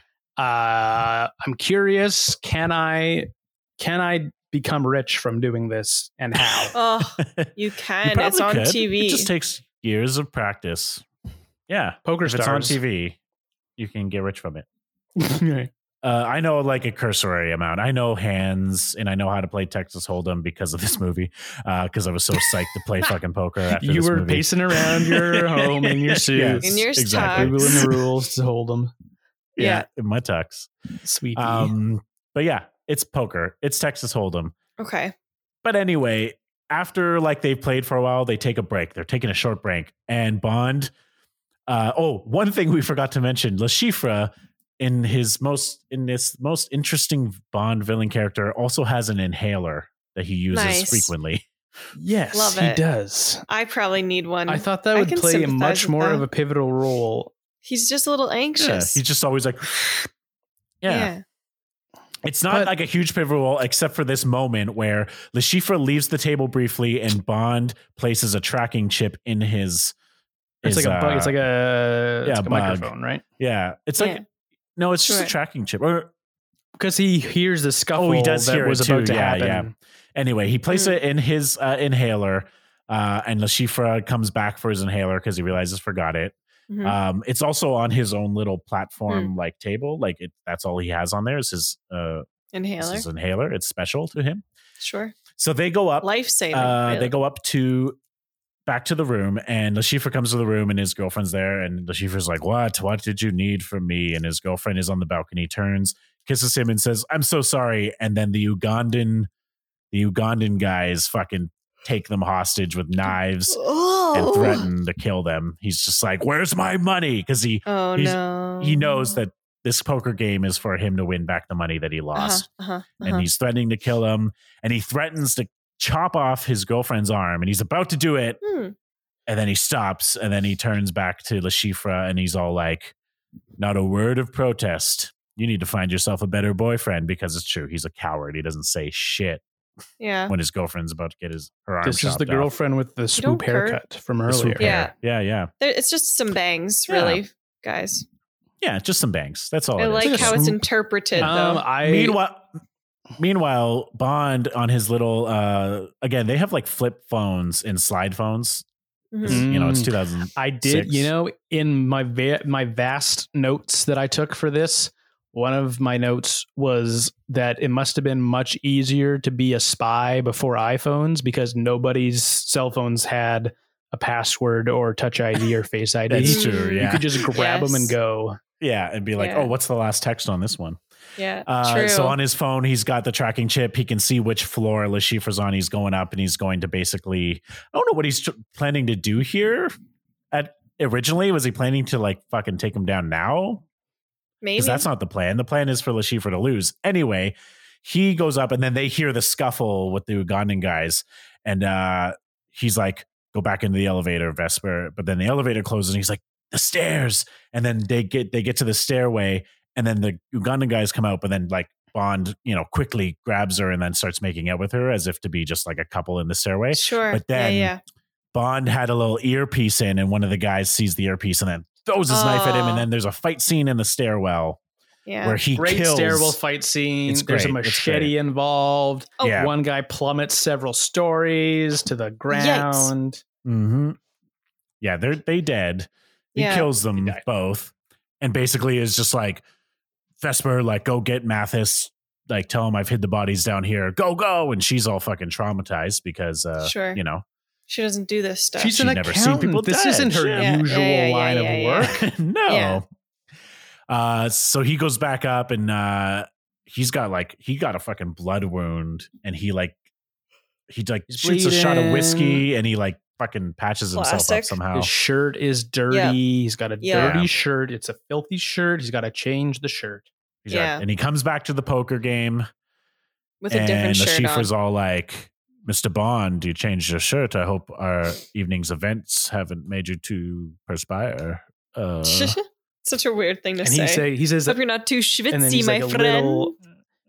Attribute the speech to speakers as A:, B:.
A: Uh, I'm curious. Can I can I become rich from doing this, and how?
B: Oh,
C: You
B: you can.
C: probably
B: it's on
C: could.
B: TV.
C: It just takes years of practice. Yeah,
A: poker
C: if
A: stars
C: it's on TV, you can get rich from it.
A: TV.
C: Uh, I know like a cursory amount. I know hands, and I know how to play Texas Hold'em because of this movie. Because I was so psyched to play fucking poker. After
A: you
C: this
A: were
C: movie.
A: pacing around your home in your suit,
C: Yes,
B: In your
C: exactly.
B: tux.
A: Googling the rules to hold them.
C: yeah,
B: Yeah.
C: in my tux.
A: Sweetie.
C: Um, but yeah, it's poker. It's Texas Hold'em.
B: okay.
C: But anyway, after like they've played for a while, they take a break. They're taking a short break, and Bond. Uh, oh, one thing we forgot to mention: Le Chiffre, in his most in this most interesting Bond villain character, also has an inhaler that he uses
B: Nice.
C: frequently.
A: yes,
B: love
A: he
B: it.
A: does.
B: I probably need one.
A: I thought that
B: I
A: would
B: can
A: play
B: sympathize
A: much
B: with
A: more
B: that.
A: of a pivotal role.
B: He's just a little anxious.
C: he's just always like, yeah. Uh, It's not
A: But-
C: like a huge pivot role, except for this moment where Lashifra leaves the table briefly, and Bond places a tracking chip in his.
A: It's
C: his,
A: like a bug. It's
C: uh,
A: like a,
C: yeah,
A: it's like
C: bug.
A: a microphone, right?
C: yeah. It's like
B: Yeah.
C: no, it's just a
B: Sure.
C: tracking chip. Or
A: Because he hears the scuffle
C: Oh, he does
A: that
C: hear it
A: was
C: too.
A: about to
C: Yeah,
A: happen.
C: anyway, he places
B: Mm.
C: it in his uh, inhaler, uh, and Lashifra comes back for his inhaler because he realizes forgot it.
B: Mhm.
C: Um, it's also on his own little
B: Mm.
C: platform like table, like it, that's all he has on there is his uh, is
B: Inhaler.
C: his inhaler. It's special to him.
B: sure.
C: So they go up.
B: Life saving.
C: Uh,
B: really.
C: They go up to back to the room, and Lashifa comes to the room, and his girlfriend's there, and Lashifa's like, "What? What did you need from me?" And his girlfriend is on the balcony, turns, kisses him, and says, "I'm so sorry." And then the Ugandan, the Ugandan guys, fucking take them hostage with knives and
B: oh.
C: threaten to kill them. He's just like, "Where's my money?" Because he
B: Oh
C: He's-
B: no.
C: he knows that this poker game is for him to win back the money that he lost
B: Oh. Uh-huh, uh-huh, uh-huh.
C: and he's threatening to kill him and he threatens to chop off his girlfriend's arm and he's about to do it
B: Hmm.
C: and then he stops and then he turns back to Lashifra and he's all like not a word of protest you need to find yourself a better boyfriend because it's true he's a coward he doesn't say shit
B: Yeah.
C: when his girlfriend's about to get his her arm
A: This is
C: chopped
A: the
C: off.
A: girlfriend with the swoop
B: care.
A: haircut from
C: The
A: earlier.
C: swoop
B: Yeah.
C: hair. yeah yeah
B: There, it's just some bangs,
C: Yeah.
B: really, guys.
C: yeah just some bangs that's all
B: I
C: it is.
B: like
A: Just
B: how it's
A: swoop.
B: interpreted,
A: Um,
B: though.
A: I
C: meanwhile meanwhile bond on his little uh again they have like flip phones and slide phones
B: Mhm.
A: Mm.
C: you know it's 2000
A: I did, you
C: Six.
A: know, in my va- my vast notes that I took for this, one of my notes was that it must have been much easier to be a spy before iPhones because nobody's cell phones had a password or touch ID or face ID.
C: That's
B: Mhm.
C: true.
B: You
C: Yeah.
A: You could just grab them and
B: Yes.
A: go.
C: yeah. And be like,
B: Yeah.
C: oh, what's the last text on this one?
B: Yeah.
C: Uh,
B: true.
C: so on his phone, he's got the tracking chip. He can see which floor Le Chiffre's on. He's going up, and he's going to basically. I don't know what he's tr- planning to do here. At originally, was he planning to like fucking take him down now?
B: Maybe.
C: Because that's not the plan. The plan is for Le Chiffre to lose. Anyway, he goes up, and then they hear the scuffle with the Ugandan guys, and uh, he's like, "Go back into the elevator, Vesper." But then the elevator closes, and he's like, "The stairs!" And then they get they get to the stairway, and then the Ugandan guys come out, but then like Bond, you know, quickly grabs her and then starts making out with her as if to be just like a couple in the stairway.
B: sure.
C: but then
B: yeah,
C: Bond had a little earpiece in, and one of the guys sees the earpiece and then throws his knife at him,
B: Aw.
C: and then there's a fight scene in the stairwell
B: yeah. yeah.
C: where he
A: Great
C: kills.
A: stairwell fight scene.
C: It's
A: There's a
C: great. It's
A: machete
C: great.
A: involved.
B: Oh.
C: yeah.
A: One guy plummets several stories to the ground.
C: Mm-hmm. Yeah, they're they dead. He
B: Yeah.
C: kills them
A: They died.
C: both, and basically is just like Vesper, like go get Mathis, like tell him I've hid the bodies down here. Go go, and she's all fucking traumatized because uh,
B: Sure.
C: you know
B: She doesn't do this stuff.
A: She's
C: She'd
A: an
C: never
A: accountant.
C: seen people
A: this
C: dead.
A: isn't her
C: Yeah.
B: Yeah,
A: usual
B: yeah, yeah,
A: line
B: yeah,
A: of
B: yeah.
A: work.
C: no.
B: Yeah.
C: Uh, so he goes back up and uh, he's got like he got a fucking blood wound, and he like he like
A: He's
C: shoots a shot of whiskey,
A: bleeding.
C: and he like fucking patches himself up
B: Plastic.
C: somehow.
A: His shirt is dirty.
B: Yeah.
A: He's got a
B: Yeah.
A: dirty shirt. It's a filthy shirt. He's got to change the shirt.
C: He's like-
B: Yeah.
C: and he comes back to the poker game,
B: with a
C: and
B: different
C: the
B: shirt
C: chief
B: on.
C: was all like, "Mr. Bond, you changed your shirt. I hope our evening's events haven't made you too perspire." Uh,
B: Such a weird thing to
A: And
B: say.
A: he say he says
B: Hope you're not too
A: and then
B: schwitzy,
A: he's
B: my
A: like a
B: friend.
A: little